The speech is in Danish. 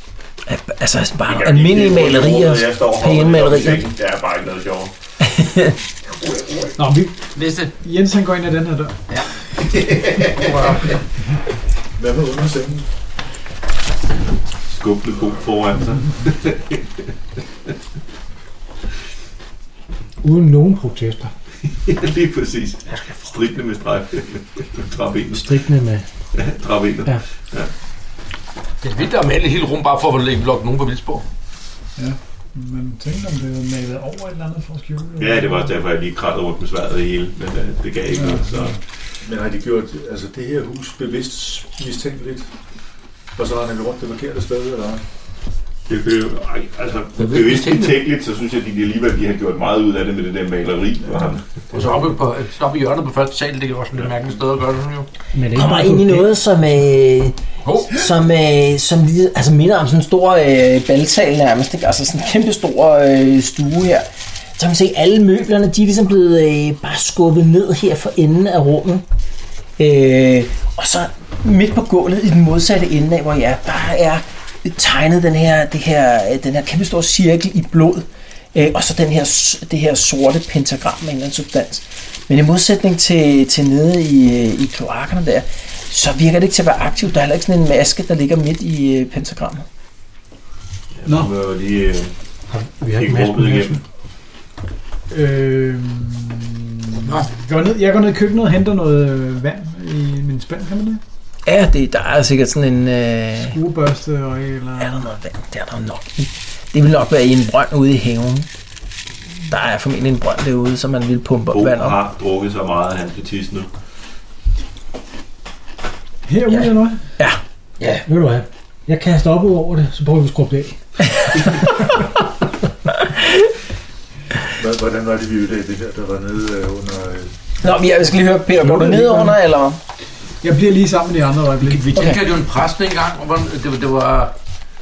Altså Jeg bare kan ikke almindelige lide malerier. rummet, jeg står og pæne hopper lidt op i malerier. sengen. Det er bare ikke noget sjovt. Nå, vi, Næste. Jens han går ind ad den her dør. Hvad med under sengen? Skubbe god foran sig. Uden nogen protester. lige præcis. Strikne med streg. Trabenet. Strikkende med... Trabenet. Ja. Det er vildt at male et helt rum, bare for at lægge blok nogen på vildspor. Man tænkte, om det var malet over et eller andet for at skjule. det. Ja, det var også derfor, jeg lige krattede rundt med sværet i hele, men øh, det gav ikke noget, så... Men har de gjort altså, det her hus bevidst mistænkeligt? Og så har han rundt det forkerte sted, eller hvad? Det blev, ej, altså, det er jo ikke tænkeligt, så synes jeg, at de alligevel de har gjort meget ud af det med det der maleri. Og han, Og så oppe, på, oppe i hjørnet på første sal, det er også et mærkeligt sted at gøre det sådan jo. Men det er ikke Kommer bare ind i det. noget, som, øh, Hov. som, øh, som lige- altså minder om sådan en stor øh, baltal nærmest. Ikke? Altså sådan en kæmpe stor øh, stue her. Så kan man se, alle møblerne, de er ligesom blevet øh, bare skubbet ned her for enden af rummet. Øh, og så midt på gulvet i den modsatte ende af, hvor jeg er, der er tegnet den her, det her, øh, den her kæmpe store cirkel i blod. Øh, og så den her, s- det her sorte pentagram med en eller anden substans. Men i modsætning til, til nede i, øh, i kloakkerne der, så virker det ikke til at være aktivt. Der er heller ikke sådan en maske, der ligger midt i øh, pentagrammet. Nå. Han var jo lige øh, Vi har gik ikke masser rummet igennem. Øh, går ned, jeg går ned i køkkenet og henter noget øh, vand i min spand, kan man det? Ja, det, der er sikkert sådan en... Øh, Ugebørste og eller... er der noget vand? Det er der jo nok i. Det vil nok være i en brønd ude i haven. Der er formentlig en brønd derude, som man vil pumpe op Bo vand op. har drukket så meget, at han skal tisse nu. Herude Ja. eller noget? Ja, ved du hvad? Jeg kaster op ud over det, så prøver vi at skrubbe det af. Hva- Hvordan var det, vi ødelagde det her, der var nede øh, under... øh, Nå, men jeg skal lige høre, Peter, går du ned under, eller? Jeg bliver lige sammen med de andre øjeblik. Vi tilkaldte jo en præst dengang, og hvordan- det, var- det var...